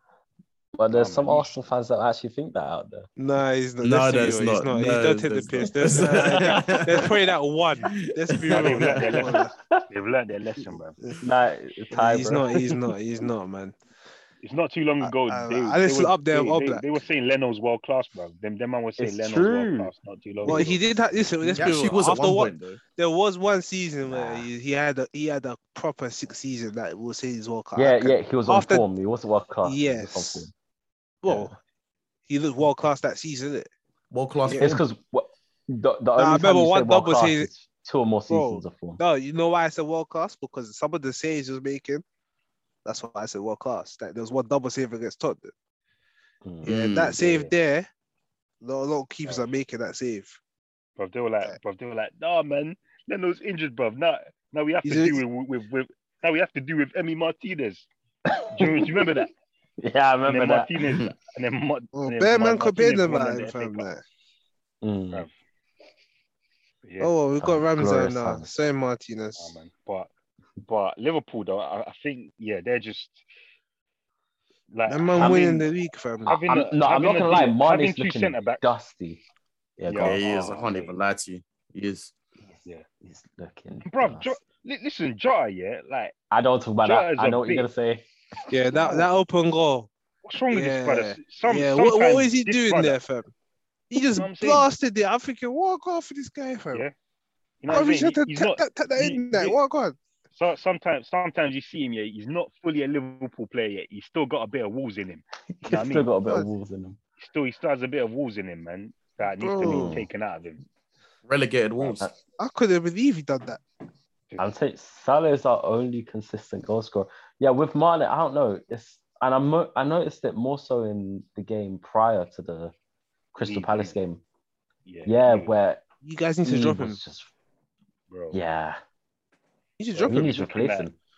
But there's Nah, some man, you- Arsenal fans that actually think that out there. nah, he's not. No, Let's be that's real, he's not. He No, don't take the that's piss. not. There's, uh, there's probably that one. Let's be Nah, real. they've learned their that one. lesson. They've learned their lesson, bro. Nah, Ty, he's bro. not. He's not. He's not, man. It's not too long I- ago. I- they, I listen they were, up there, They, up they- there. they were saying Leno's world class, bro. Them, them man were saying It's Leno's true. world class not too long Well, ago. he did have. Listen, let's He be actually real. was at After one what point though. there was one season where Nah. he, he had a he had a proper six season that we'll say he's world class. Yeah, I can- yeah, he was on After- form. He wasn't world class. He was on Yes. form. Well, he looked world class that season. Innit? World class. Yeah. player. It's because the, the I only time remember you say one world double class season- is two or more Bro. seasons of form. No, you know why I said world class because some of the saves he was making That's why I said world class. Like, there was one double save against Tottenham. Mm. Yeah, Mm. that save Yeah. there, a lot, a lot of keepers are making that save. Bruv, they were like, bruv, they were like, nah, man, Leno's injured, bruv. Now, now we have to He's do with, with, with now we have to do with Emmy Martinez. Do you, do you remember that? Yeah, I And remember then that. Martinez, and then Ma- Oh, and then bear Ma- man compared Martinez them won at the him, FA fam. Cup. like. Mm. Yeah. Oh, well, we've got Oh, Ramsey glorious now. times. So Martinez. Nah, man. But but Liverpool though, I, I think yeah, they're just like That man I winning having, the league, fam. having I'm, a- no, I'm having not a gonna lie. decent- Mane's having two looking centre backs. dusty. Yeah, Yeah. go Yeah, on. he is. I Oh, can't mate. even lie to you. He is. Yeah. He's looking. Bruv, dusty. jo- li- listen, Jota, yeah, like I don't talk about Jota that. is I a know what you're gonna big- say. Yeah, that, that open goal. what's wrong with Yeah. this brother? Some, yeah, what, what sometimes was he this doing brother- there, fam? He just know what I'm saying? blasted it. I'm thinking, walk off for this guy, fam. Yeah, You know what Bro, I'm he saying? should have He- he's tap- not. tap- tap that he- in there. he- Walk on. So sometimes, sometimes you see him. Yeah, he's not fully a Liverpool player yet. He's still got a bit of wolves in him. He's know what I still mean? got a bit of What? wolves in him. He still, he still has a bit of wolves in him, man. That needs to Bro. be taken out of him. Relegated Wolves. That- I couldn't believe he done that. I'll say Salah is our only consistent goal scorer. Yeah, with Marley, I don't know. It's and I'm mo- I noticed it more so in the game prior to the Crystal Leeds, Palace innit? game. Mm, Yeah, Yeah, yeah, where You guys need to he drop Mm. him. was just bro. yeah, You should drop he him. needs replacing.